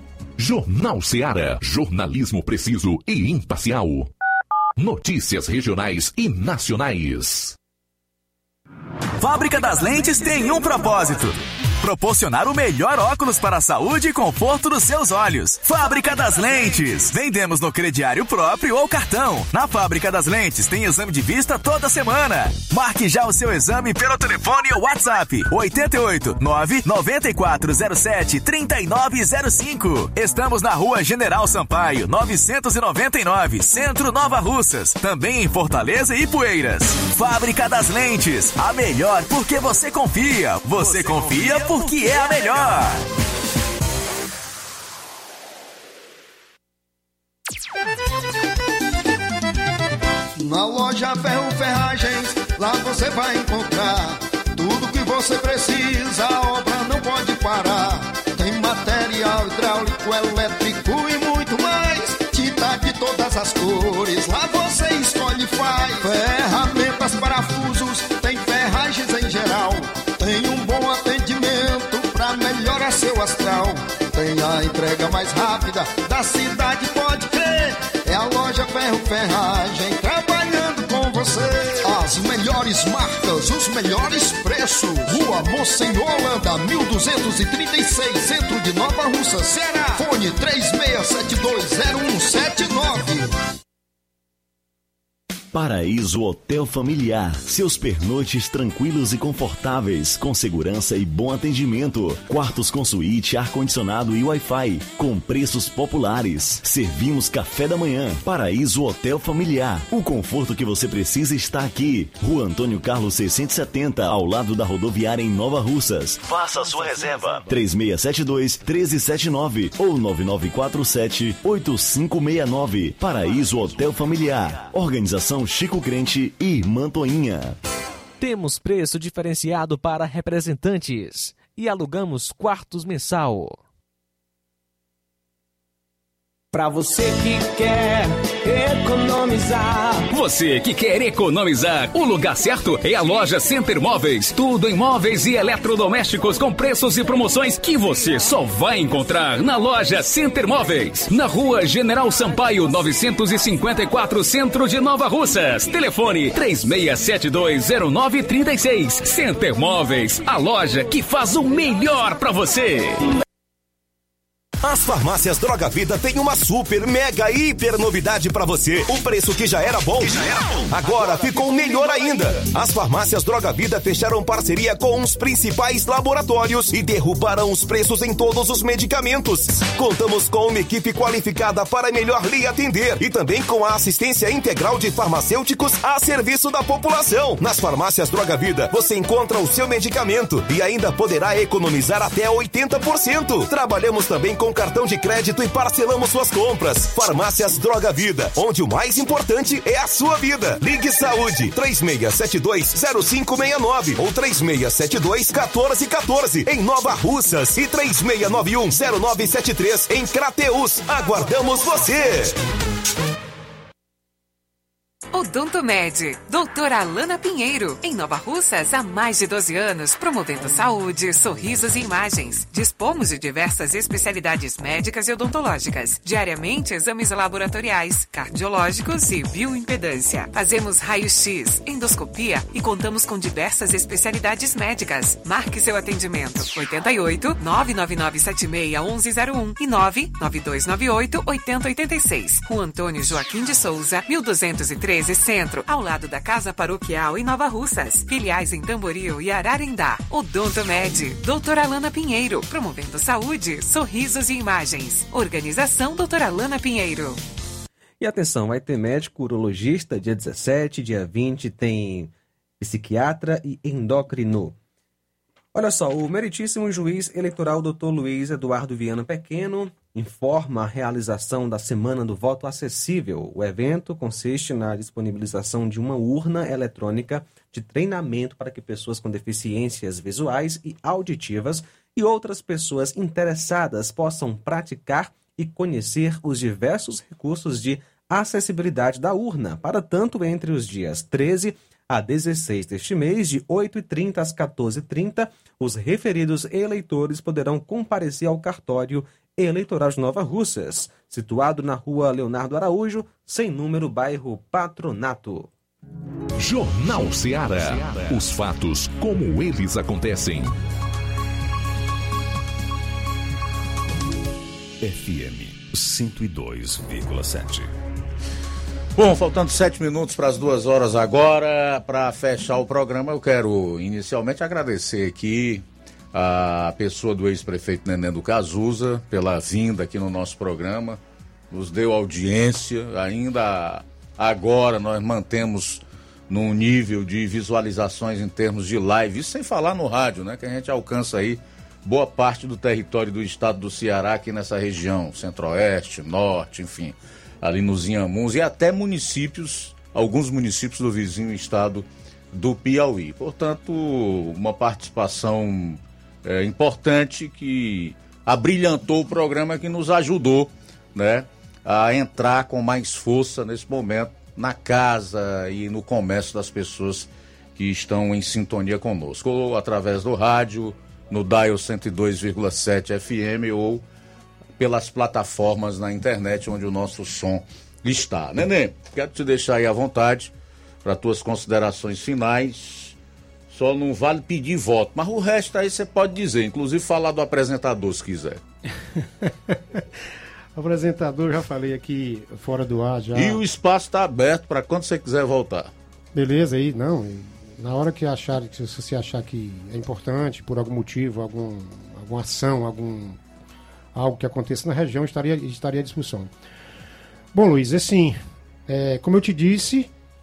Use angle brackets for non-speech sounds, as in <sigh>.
Jornal Seara. Jornalismo preciso e imparcial. Notícias regionais e nacionais. Fábrica das Lentes tem um propósito. Proporcionar o melhor óculos para a saúde e conforto dos seus olhos. Fábrica das Lentes. Vendemos no crediário próprio ou cartão. Na Fábrica das Lentes tem exame de vista toda semana. Marque já o seu exame pelo telefone ou WhatsApp. 88 9 9407 3905. Estamos na rua General Sampaio, 999, Centro Nova Russas. Também em Fortaleza e Poeiras. Fábrica das Lentes. A melhor porque você confia. Você, confia porque é a melhor. Na loja Ferro Ferragens, lá você vai encontrar tudo que você precisa, a obra não pode parar. Entrega mais rápida da cidade, pode crer. É a loja Ferro Ferragem trabalhando com você. As melhores marcas, os melhores preços. Rua Mocenola, Holanda, 1236, centro de Nova Russa, Ceará. Fone 36720179. Paraíso Hotel Familiar. Seus pernoites tranquilos e confortáveis, com segurança e bom atendimento. Quartos com suíte, ar-condicionado e Wi-Fi, com preços populares. Servimos café da manhã. Paraíso Hotel Familiar. O conforto que você precisa está aqui. Rua Antônio Carlos 670, ao lado da rodoviária em Nova Russas. Faça a sua reserva. 3672 1379 ou 9947 8569. Paraíso Hotel Familiar. Organização Chico Crente e Mantoinha. Temos preço diferenciado para representantes e alugamos quartos mensal. Pra você que quer economizar. Você que quer economizar, o lugar certo é a loja Center Móveis. Tudo em móveis e eletrodomésticos com preços e promoções que você só vai encontrar na loja Center Móveis. Na rua General Sampaio, 954, centro de Nova Russas. Telefone 36720936. Center Móveis, a loja que faz o melhor pra você. As farmácias Droga Vida têm uma super, mega, hiper novidade para você. O preço que já era bom, já era bom. agora ficou melhor ainda. As farmácias Droga Vida fecharam parceria com os principais laboratórios e derrubaram os preços em todos os medicamentos. Contamos com uma equipe qualificada para melhor lhe atender e também com a assistência integral de farmacêuticos a serviço da população. Nas farmácias Droga Vida, você encontra o seu medicamento e ainda poderá economizar até 80%. Trabalhamos também com cartão de crédito e parcelamos suas compras. Farmácias Droga Vida, onde o mais importante é a sua vida. Ligue Saúde 36720569 ou 36721414 em Nova Russas e 36910973 em Crateus. Aguardamos você. Odonto Med, doutora Alana Pinheiro, em Nova Russas há mais de 12 anos, promovendo saúde, sorrisos e imagens. Dispomos de diversas especialidades médicas e odontológicas, diariamente exames laboratoriais, cardiológicos e bioimpedância. Fazemos raio-x, endoscopia e contamos com diversas especialidades médicas. Marque seu atendimento 88 999 76 1101 e 99298 8086. Rua Antônio Joaquim de Souza, 1213 Centro, ao lado da Casa Paroquial em Nova Russas. Filiais em Tamboril e Ararindá. Odonto Med, doutora Alana Pinheiro, promovendo saúde, sorrisos e imagens. Organização doutora Alana Pinheiro. E atenção, vai ter médico urologista dia 17, dia 20 tem psiquiatra e endócrino. Olha só, o meritíssimo juiz eleitoral Dr. Luiz Eduardo Viana Pequeno informa a realização da Semana do Voto Acessível. O evento consiste na disponibilização de uma urna eletrônica de treinamento para que pessoas com deficiências visuais e auditivas e outras pessoas interessadas possam praticar e conhecer os diversos recursos de acessibilidade da urna. Para tanto, entre os dias 13 a 16 deste mês, de 8h30 às 14h30, os referidos eleitores poderão comparecer ao cartório eleitoral de Nova Russas, situado na rua Leonardo Araújo, sem número, bairro Patronato. Jornal Ceará. Os fatos como eles acontecem. FM 102,7. Bom, faltando sete minutos para as duas horas agora, para fechar o programa, eu quero inicialmente agradecer aqui a pessoa do ex-prefeito Neném do Cazuza pela vinda aqui no nosso programa, nos deu audiência, ainda agora nós mantemos num nível de visualizações em termos de live, isso sem falar no rádio, né, que a gente alcança aí boa parte do território do estado do Ceará aqui nessa região, centro-oeste, norte, enfim, ali nos Inhamuns e até municípios, alguns municípios do vizinho estado do Piauí. Portanto, uma participação é, importante que abrilhantou o programa, que nos ajudou né, a entrar com mais força nesse momento na casa e no comércio das pessoas que estão em sintonia conosco, ou através do rádio, no Dial 102,7 FM ou pelas plataformas na internet onde o nosso som está. Nenê, quero te deixar aí à vontade para tuas considerações finais. Só não vale pedir voto, mas o resto aí você pode dizer, inclusive falar do apresentador se quiser. <laughs> apresentador, já falei aqui fora do ar já. E o espaço está aberto para quando você quiser voltar. Beleza aí, não. Na hora que achar, se você achar que é importante, por algum motivo, algum, alguma ação, algum algo que aconteça na região, estaria, estaria à disposição. Bom, Luiz, assim, é, como eu te disse,